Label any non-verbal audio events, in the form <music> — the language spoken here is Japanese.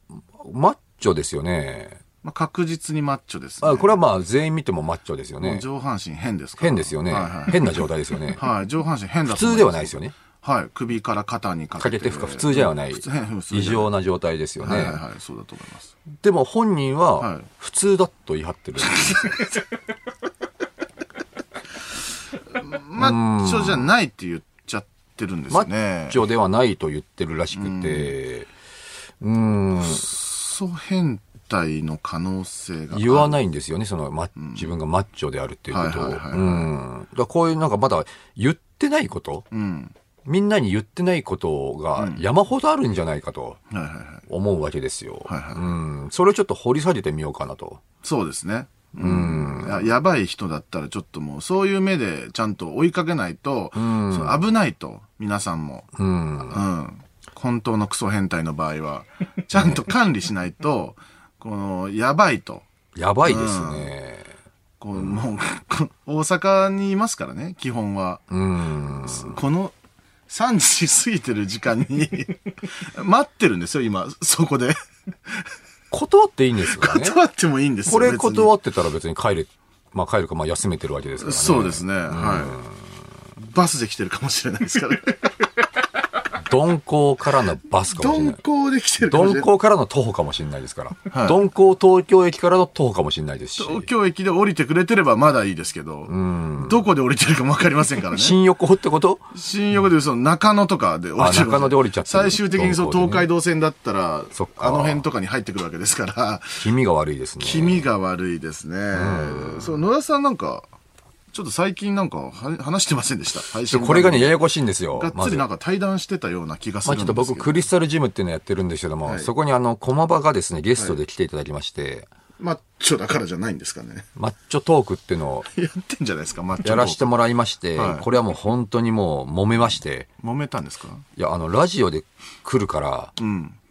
マッチョですよね。まあ、確実にマッチョですね。あこれはまあ全員見てもマッチョですよもうね。上半身変ですから変ですよねはいは。い変な状態ですよね。はい、上半身変だ <laughs> 普通ではないい。ですよね。はい、首から肩にかかけて。けて負荷、普通じゃない普通変普通じゃない異常な状態ですよはいねはい。はい、そうだと思います。でも本人ははい普通だと言い張ってる。マッチョじゃないって言っちゃってるんですマね。ッチョではないと言ってるらしくて、うん、ソ変態の可能性がある。言わないんですよね、その、ま、自分がマッチョであるっていうことを。うはいん。だはいはいはいからこういうなんかまだ言ってないこと、うん。みんなに言ってないことが山ほどあるんじゃないかとはいはいはい。思うわけですよ。はいはいうん。それをちょっと掘り下げてみようかなと。そうですね。うんや。やばい人だったらちょっともう、そういう目でちゃんと追いかけないと、その危ないと、皆さんも。うん。うん。本当のクソ変態の場合は、 <laughs> ちゃんと管理しないと、この、やばいと。やばいですね。こう、もう、こ大阪にいますからね、基本は。うん。この、3時過ぎてる時間に、 <laughs> 待ってるんですよ、今、そこで。断っていいんですからね。 <laughs> 断ってもいいんですよ。こ別れに断ってたら別に帰れ、まあ帰るかまあ休めてるわけですからね。そうですね、はい。バスで来てるかもしれないです <laughs> から。鈍行からのバスかもしれな鈍い。行で来てるかもしれ鈍ない。行からの徒歩かもしれないですから。はい鈍行東京駅からの徒歩かもしれないですし。東京駅で降りてくれてればまだいいですけど、どこで降りてるかもわかりませんからね。新横浜ってこと新横でいうその中野とかで降りてあ中野で降りちゃってる最終的にその東海道線だったら、そっかあの辺とかに入ってくるわけですから、気味が悪いですね。気味が悪いですね。そう野田さんなんか、ちょっと最近なんかは話してませんでした。配信これがね、ややこしいんですよ。がっまつずりなんか対談してたような気がすまるあんちでょっすとけど。僕、クリスタルジムっていうのやってるんですけども、はいそこにあの、駒場がですね、ゲストで来ていただきまして、マッチョだからじゃないんですかね。マッチョトークっていうのをやってんじゃないですか、マッチョ。やらせてもらいまして、はいこれはもう本当にもう揉めまして、揉めたんですかいや、あの、ラジオで来るから、うん。